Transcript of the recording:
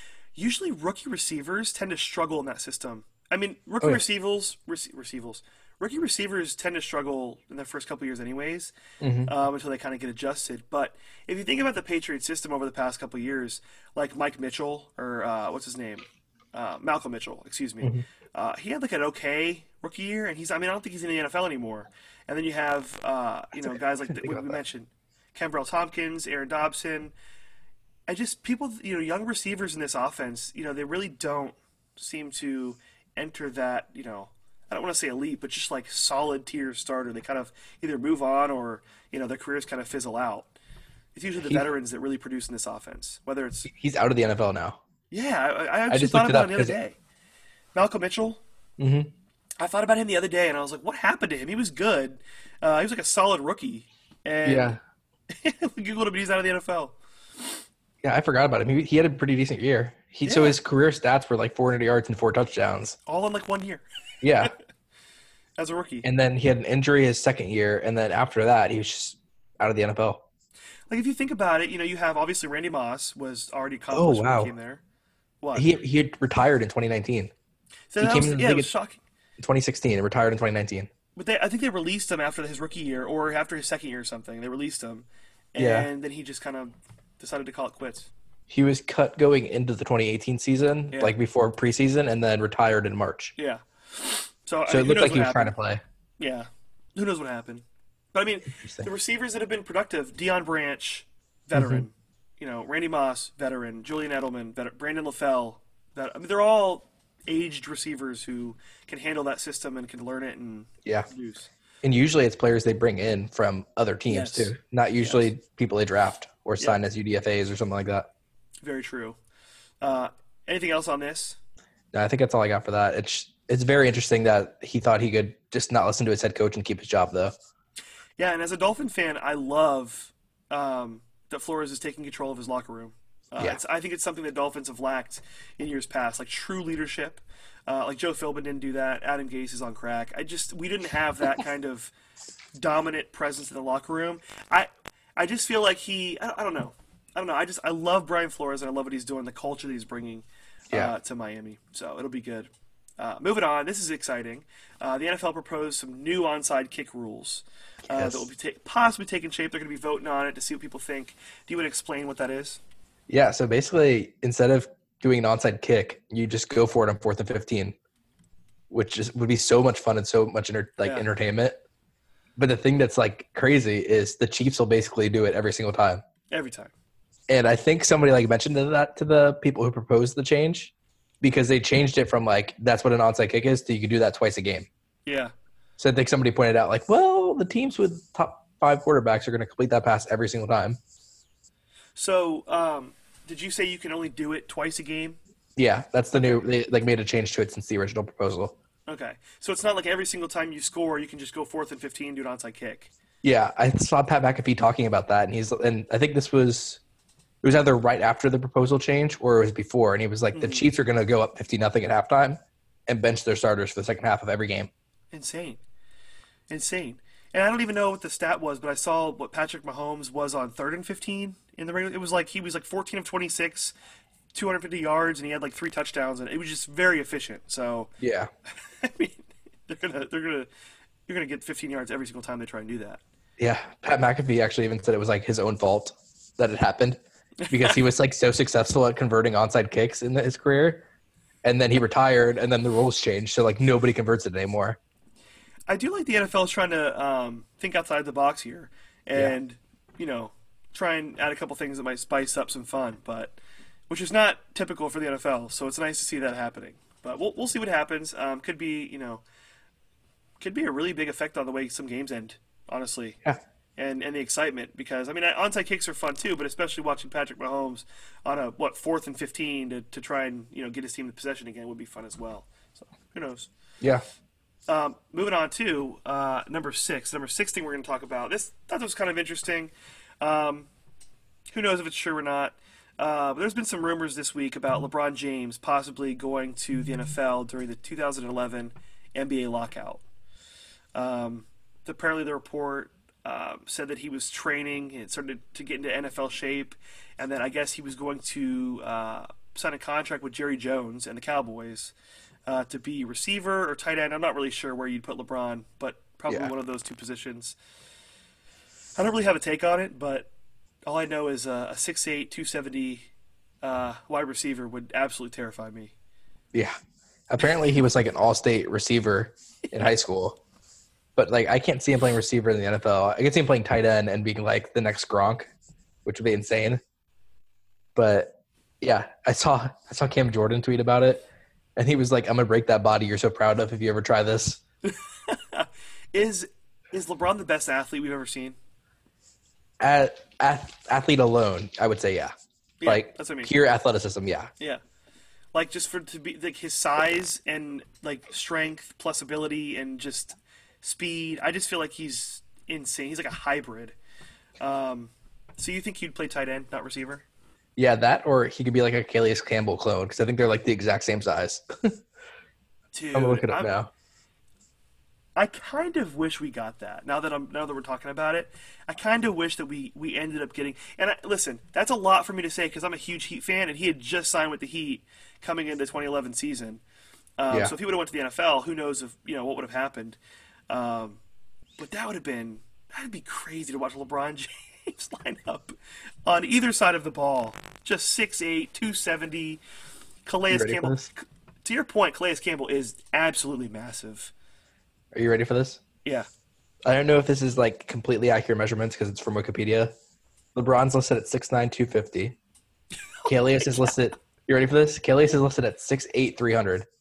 Usually, rookie receivers tend to struggle in that system. I mean, rookie Oh, yeah. receivers, rece- receivers, rookie receivers tend to struggle in their first couple years, anyways, Mm-hmm. um, until they kind of get adjusted. But if you think about the Patriot system over the past couple years, like Mike Mitchell or uh, what's his name, uh, Malcolm Mitchell, excuse me, Mm-hmm. uh, he had like an okay rookie year, and he's I mean I don't think he's in the NFL anymore. And then you have uh, you know guys like the, think what about we that. mentioned, Kenbrell Thompkins, Aaron Dobson. I just people you know young receivers in this offense, you know they really don't seem to enter that you know I don't want to say elite, but just like solid tier starter. They kind of either move on or you know their careers kind of fizzle out. It's usually the He- veterans that really produce in this offense. Whether it's He's out of the NFL now. yeah, I, I actually just thought about him the other day. Malcolm Mitchell. Mhm. I thought about him the other day, and I was like, "What happened to him? He was good. Uh, he was like a solid rookie." And we googled him, he's out of the NFL. Yeah, I forgot about him. He, he had a pretty decent year. He So his career stats were like 400 yards and four touchdowns. All in like one year Yeah. as a rookie. and then he had an injury his second year. And then after that, he was just out of the NFL. Like if you think about it, you know, you have obviously Randy Moss was already accomplished Oh, when wow. he came there. What? He, he had retired in 2019. so he that came was, in yeah, it was shocking. 2016 and retired in 2019. But they, I think they released him after his rookie year or after his second year or something. They released him, and Yeah. then he just kind of decided to call it quits. He was cut going into the 2018 season, Yeah. like before preseason, and then retired in March. Yeah. So, I So mean, it looked like he was trying to play. Yeah. Who knows what happened? But I mean, the receivers that have been productive: Deion Branch, veteran. Mm-hmm. You know, Randy Moss, veteran. Julian Edelman, veteran. Brandon LaFell. Vet- I mean, they're all aged receivers who can handle that system and can learn it and Yeah. produce. And usually it's players they bring in from other teams Yes. too, not usually people they draft or sign as UDFAs or something like that. Very true. Uh, anything else on this? No, I think that's all I got for that. It's it's very interesting that he thought he could just not listen to his head coach and keep his job though. Yeah, and as a Dolphin fan, I love um, that Flores is taking control of his locker room. Uh, Yeah. it's, I think it's something that Dolphins have lacked in years past, like true leadership. Uh, like Joe Philbin didn't do that. Adam Gase is on crack. I just we didn't have that kind of dominant presence in the locker room. I I just feel like he. I, I don't know. I don't know. I just I love Brian Flores and I love what he's doing, the culture that he's bringing Yeah. uh, to Miami. So it'll be good. Uh, moving on, this is exciting. Uh, the NFL proposed some new onside kick rules uh, Yes. that will be ta- possibly taking shape. They're going to be voting on it to see what people think. Do you want to explain what that is? Yeah, so basically instead of doing an onside kick, you just go for it on fourth and fifteen, which is, would be so much fun and so much enter, like Yeah. entertainment. But the thing that's like crazy is the Chiefs will basically do it every single time. Every time. And I think somebody like mentioned that to the people who proposed the change because they changed it from like that's what an onside kick is to you can do that twice a game. Yeah. So I think somebody pointed out like, well, the teams with top five quarterbacks are going to complete that pass every single time. So, um, did you say you can only do it twice a game? Yeah, that's the new. They like made a change to it since the original proposal. Okay, so it's not like every single time you score, you can just go fourth and fifteen, do an onside kick. Yeah, I saw Pat McAfee talking about that, and he's and I think this was it was either right after the proposal change or it was before, and he was like, mm-hmm. the Chiefs are going to go up fifty nothing at halftime and bench their starters for the second half of every game. Insane, insane. And I don't even know what the stat was, but I saw what Patrick Mahomes was on third and fifteen in the regular. It was like he was like fourteen of twenty six 250 yards and he had like three touchdowns and it was just very efficient. So yeah, I mean they're gonna they're gonna you're gonna get 15 yards every single time they try and do that. Yeah, Pat McAfee actually even said it was like his own fault that it happened because he was like so successful at converting onside kicks in his career, and then he retired, and then the rules changed, so like nobody converts it anymore. I do like the NFL is trying to um, think outside the box here, and yeah. you know, try and add a couple things that might spice up some fun, but which is not typical for the NFL. So it's nice to see that happening. But we'll we'll see what happens. Um, could be you know, could be a really big effect on the way some games end. Honestly. Yeah. And, and the excitement because I mean onside kicks are fun too, but especially watching Patrick Mahomes on a what fourth and fifteen to, to try and you know get his team in possession again would be fun as well. So who knows? Yeah. Um, moving on to uh, number six. Number six thing we're going to talk about. This thought was kind of interesting. Um, who knows if it's true or not? Uh, there's been some rumors this week about LeBron James possibly going to the NFL during the 2011 NBA lockout. Um, apparently, the report uh, said that he was training and started to get into NFL shape, and then I guess he was going to uh, sign a contract with Jerry Jones and the Cowboys uh, to be receiver or tight end. I'm not really sure where you'd put LeBron, but probably yeah. one of those two positions. I don't really have a take on it, but all I know is uh, a 6'8", 270 uh, wide receiver would absolutely terrify me. Yeah. Apparently he was like an all-state receiver in high school. But like I can't see him playing receiver in the NFL. I can see him playing tight end and being like the next Gronk, which would be insane. But yeah, I saw I saw Cam Jordan tweet about it, and he was like, "I'm gonna break that body you're so proud of if you ever try this." is is LeBron the best athlete we've ever seen? At, at, athlete alone, I would say yeah. yeah like that's what I mean. pure athleticism, yeah. Yeah. Like just for to be like his size and like strength plus ability and just speed. I just feel like he's insane. He's like a hybrid. Um, so you think he'd play tight end, not receiver? Yeah, that or he could be like a Calais Campbell clone because I think they're like the exact same size. Dude, I'm gonna look it up I'm, now. I kind of wish we got that. Now that I'm now that we're talking about it, I kind of wish that we we ended up getting. And I, listen, that's a lot for me to say because I'm a huge Heat fan, and he had just signed with the Heat coming into the 2011 season. Um, yeah. So if he would have went to the NFL, who knows if you know what would have happened. Um, but that would have been that'd be crazy to watch LeBron James line up on either side of the ball, just 6'8", 270. Calais Campbell. To your point, Calais Campbell is absolutely massive. Are you ready for this? Yeah. I don't know if this is like completely accurate measurements because it's from Wikipedia. LeBron's listed at 6'9", 250. oh Calais is listed. You ready for this? Calais is listed at 6'8", 300.